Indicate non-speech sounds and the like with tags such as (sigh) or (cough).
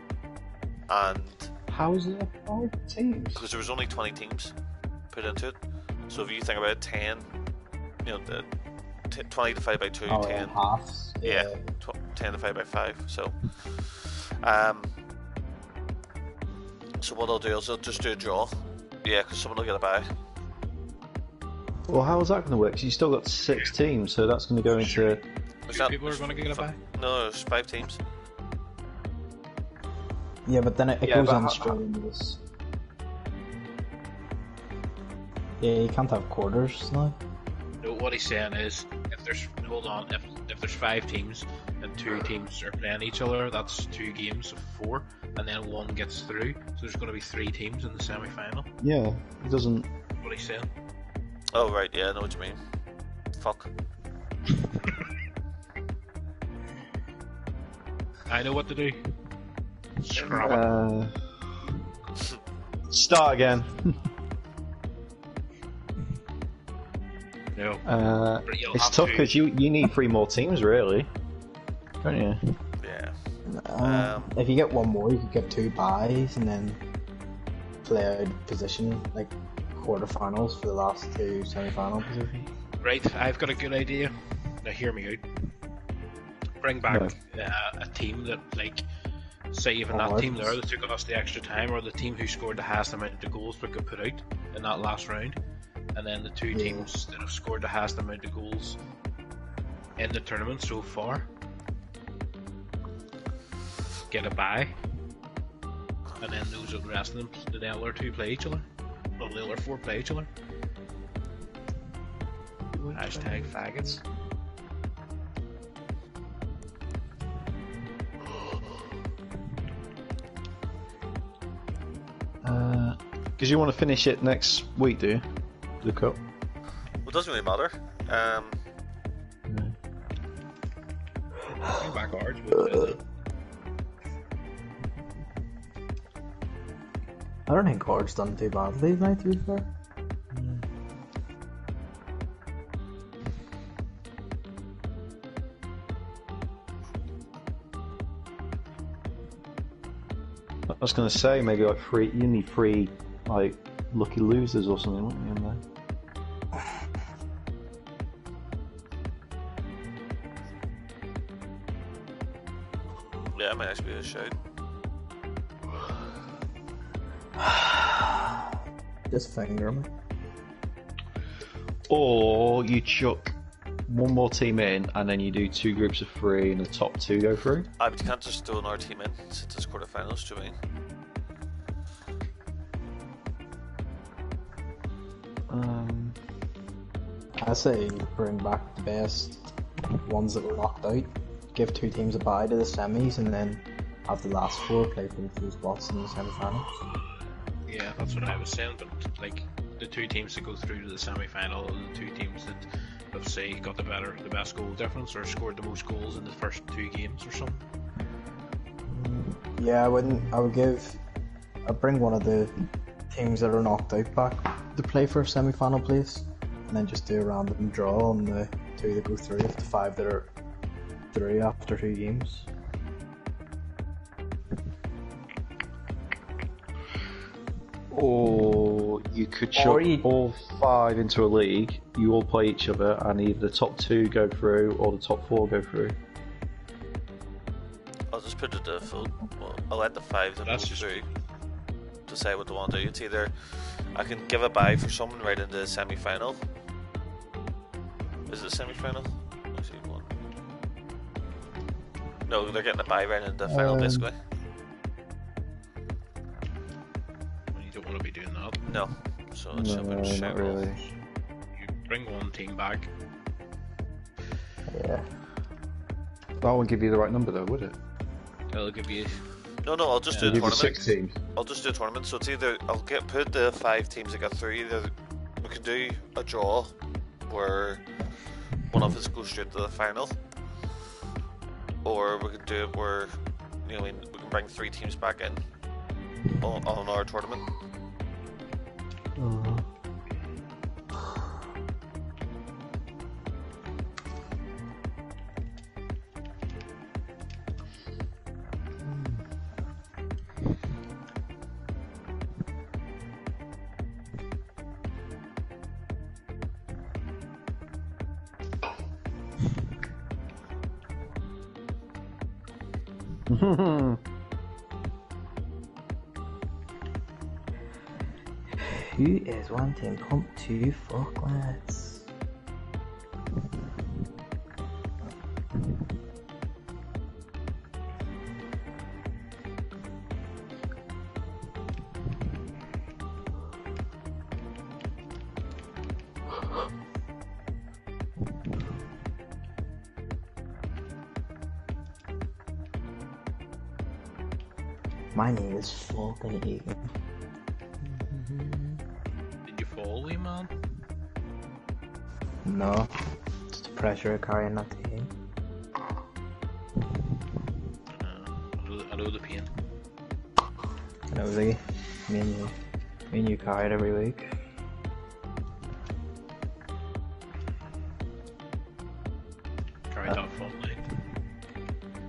And How is it five teams? because there was only 20 teams put into it. So if you think about it, 10, you know, the t- 20 divided by 2, Oh, 10. yeah, halves. Yeah, tw- 10 divided by 5. So, um, so what I'll do is I'll just do a draw. Yeah, because someone will get a bye. Well, how is that going to work? 'Cause you still got six teams, so that's going to go into. There's Two people are going to get a bye. No, there's five teams. Yeah, but then it, it Yeah, goes on straight into this. Yeah, you can't have quarters now. No, what he's saying is, if there's hold on, if if there's five teams and two teams are playing each other, that's two games of four, and then one gets through. So there's going to be three teams in the semi-final. Yeah, it doesn't. What he's saying. Oh, right, yeah, I know what you mean. Fuck. I know what to do. Scrap. Uh, (laughs) start again. No. Uh, it's have tough to- because you you need three more teams, really, don't you? Yeah. Uh, Um, if you get one more, you could get two buys and then play out position like quarterfinals for the last two semi-final positions. Right, I've got a good idea. Now hear me out. Bring back uh, a team that, like, say even that team that's- there that took us the extra time, or the team who scored the highest amount of goals we could put out in that last round, and then the two Yeah. teams that have scored the highest amount of goals in the tournament so far get a bye, and then those of the rest of them, the other two play each other, or the other four play each other. Hashtag faggots. Because you want to finish it next week, do you? The cup. Well, it doesn't really matter. Um, Bring back ours. I don't think Gord's done too badly tonight, to be fair. I was going to say maybe like three. You need three like lucky losers or something, wouldn't you? In there? yeah, it might actually be a shout. Just finger me. Or you chuck one more team in, and then you do two groups of three, and the top two go through. I but you can't just throw another team in since it's quarterfinals, do you mean? Um, I say bring back the best ones that were knocked out. Give two teams a bye to the semis, and then have the last four play for the two spots in the semi-finals. Yeah, that's what I was saying. But like the two teams that go through to the semi-final, are the two teams that have say got the better, the best goal difference, or scored the most goals in the first two games or something. Yeah, I wouldn't. I would give. I'd bring one of the teams that are knocked out back to play for a semi-final place, and then just do a random draw on the two that go through of the five that are through after two games. Or you could Or chuck you- all five into a league. You all play each other, and either the top two go through or the top four go through. I'll just put it to full. Well, I'll let the five that That's go just- through decide what they want to do. It's either I can give a bye for someone right into the semi final. Is it semi final? No, they're getting a bye right into the final Um, basically. No. So it's a bit of a No, shout not really. You bring one team back. Yeah. That won't give you the right number though, would it? It'll give you. No, no, I'll just do a Give you tournament. six teams. I'll just do a tournament. So it's either I'll get put the five teams that got through. Either we can do a draw where one of us goes straight to the final, or we can do it where you know we we can bring three teams back in on, on our tournament. 어, 음. (laughs) 음. Who is team pump two fucklets? My name is fucking Egan. No, it's the pressure carrying that team. Uh, I know, the pain. I know the me and you, me and you carry it every week. Carry Uh. that front line.